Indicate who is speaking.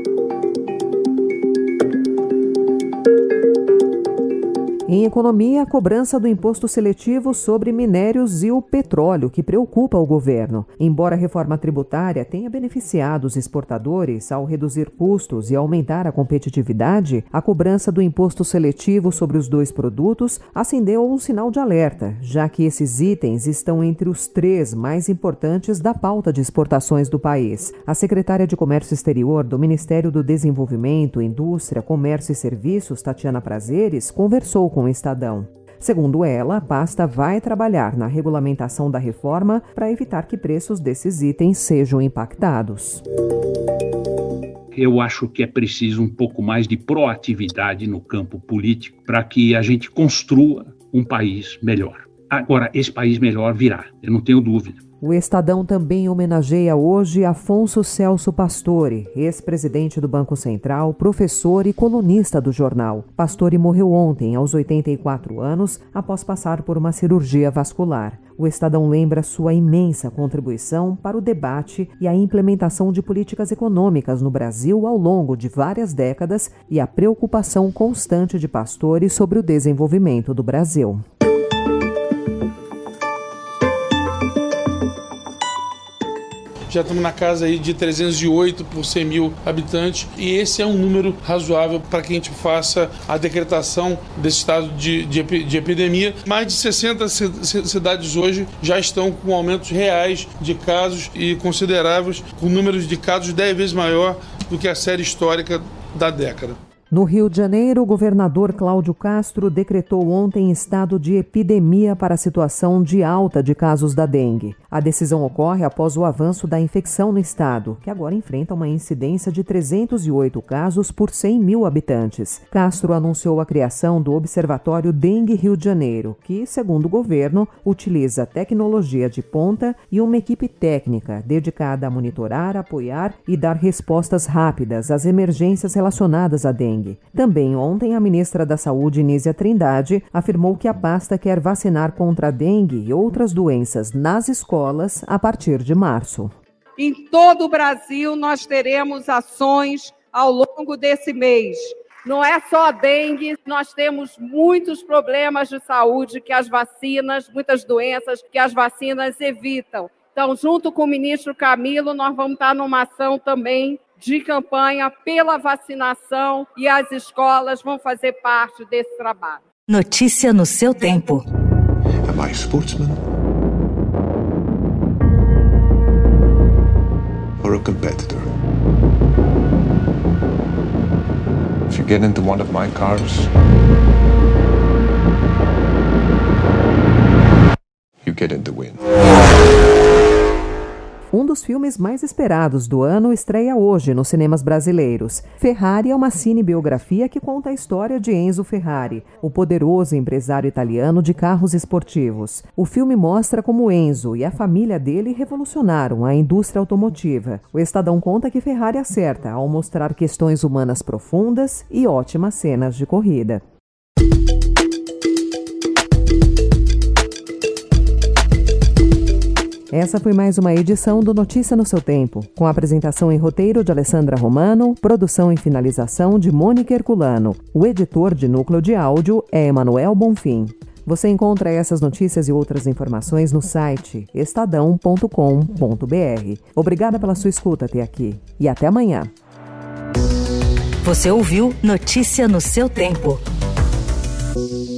Speaker 1: Em economia, a cobrança do imposto seletivo sobre minérios e o petróleo, que preocupa o governo. Embora a reforma tributária tenha beneficiado os exportadores ao reduzir custos e aumentar a competitividade, a cobrança do imposto seletivo sobre os dois produtos acendeu um sinal de alerta, já que esses itens estão entre os três mais importantes da pauta de exportações do país. A secretária de Comércio Exterior do Ministério do Desenvolvimento, Indústria, Comércio e Serviços, Tatiana Prazeres, conversou com o Estadão. Segundo ela, a pasta vai trabalhar na regulamentação da reforma para evitar que preços desses itens sejam impactados.
Speaker 2: Eu acho que é preciso um pouco mais de proatividade no campo político para que a gente construa um país melhor. Agora, esse país melhor virá, eu não tenho dúvida.
Speaker 1: O Estadão também homenageia hoje Afonso Celso Pastore, ex-presidente do Banco Central, professor e colunista do jornal. Pastore morreu ontem, aos 84 anos, após passar por uma cirurgia vascular. O Estadão lembra sua imensa contribuição para o debate e a implementação de políticas econômicas no Brasil ao longo de várias décadas e a preocupação constante de Pastore sobre o desenvolvimento do Brasil.
Speaker 3: Já estamos na casa aí de 308 por 100 mil habitantes e esse é um número razoável para que a gente faça a decretação desse estado de, de, de epidemia. Mais de 60 cidades hoje já estão com aumentos reais de casos e consideráveis, com números de casos 10 vezes maior do que a série histórica da década.
Speaker 1: No Rio de Janeiro, o governador Cláudio Castro decretou ontem estado de epidemia para a situação de alta de casos da dengue. A decisão ocorre após o avanço da infecção no estado, que agora enfrenta uma incidência de 308 casos por 100 mil habitantes. Castro anunciou a criação do Observatório Dengue Rio de Janeiro, que, segundo o governo, utiliza tecnologia de ponta e uma equipe técnica dedicada a monitorar, apoiar e dar respostas rápidas às emergências relacionadas à dengue dengue. Também ontem, a ministra da Saúde, Nízia Trindade, afirmou que a pasta quer vacinar contra a dengue e outras doenças nas escolas a partir de março.
Speaker 4: Em todo o Brasil, nós teremos ações ao longo desse mês. Não é só a dengue, nós temos muitos problemas de saúde que as vacinas, muitas doenças que as vacinas evitam. Então, junto com o ministro Camilo, nós vamos estar numa ação também de campanha pela vacinação e as escolas vão fazer parte desse trabalho.
Speaker 5: Notícia no seu tempo.
Speaker 6: Am I a sportsman? Or a competitor? If you get into one of my cars, you get in the win.
Speaker 1: Um dos filmes mais esperados do ano estreia hoje nos cinemas brasileiros. Ferrari é uma cinebiografia que conta a história de Enzo Ferrari, o poderoso empresário italiano de carros esportivos. O filme mostra como Enzo e a família dele revolucionaram a indústria automotiva. O Estadão conta que Ferrari acerta ao mostrar questões humanas profundas e ótimas cenas de corrida. Essa foi mais uma edição do Notícia no seu Tempo, com apresentação em roteiro de Alessandra Romano, produção e finalização de Mônica Herculano. O editor de núcleo de áudio é Emanuel Bonfim. Você encontra essas notícias e outras informações no site estadão.com.br. Obrigada pela sua escuta até aqui e até amanhã.
Speaker 5: Você ouviu Notícia no seu tempo.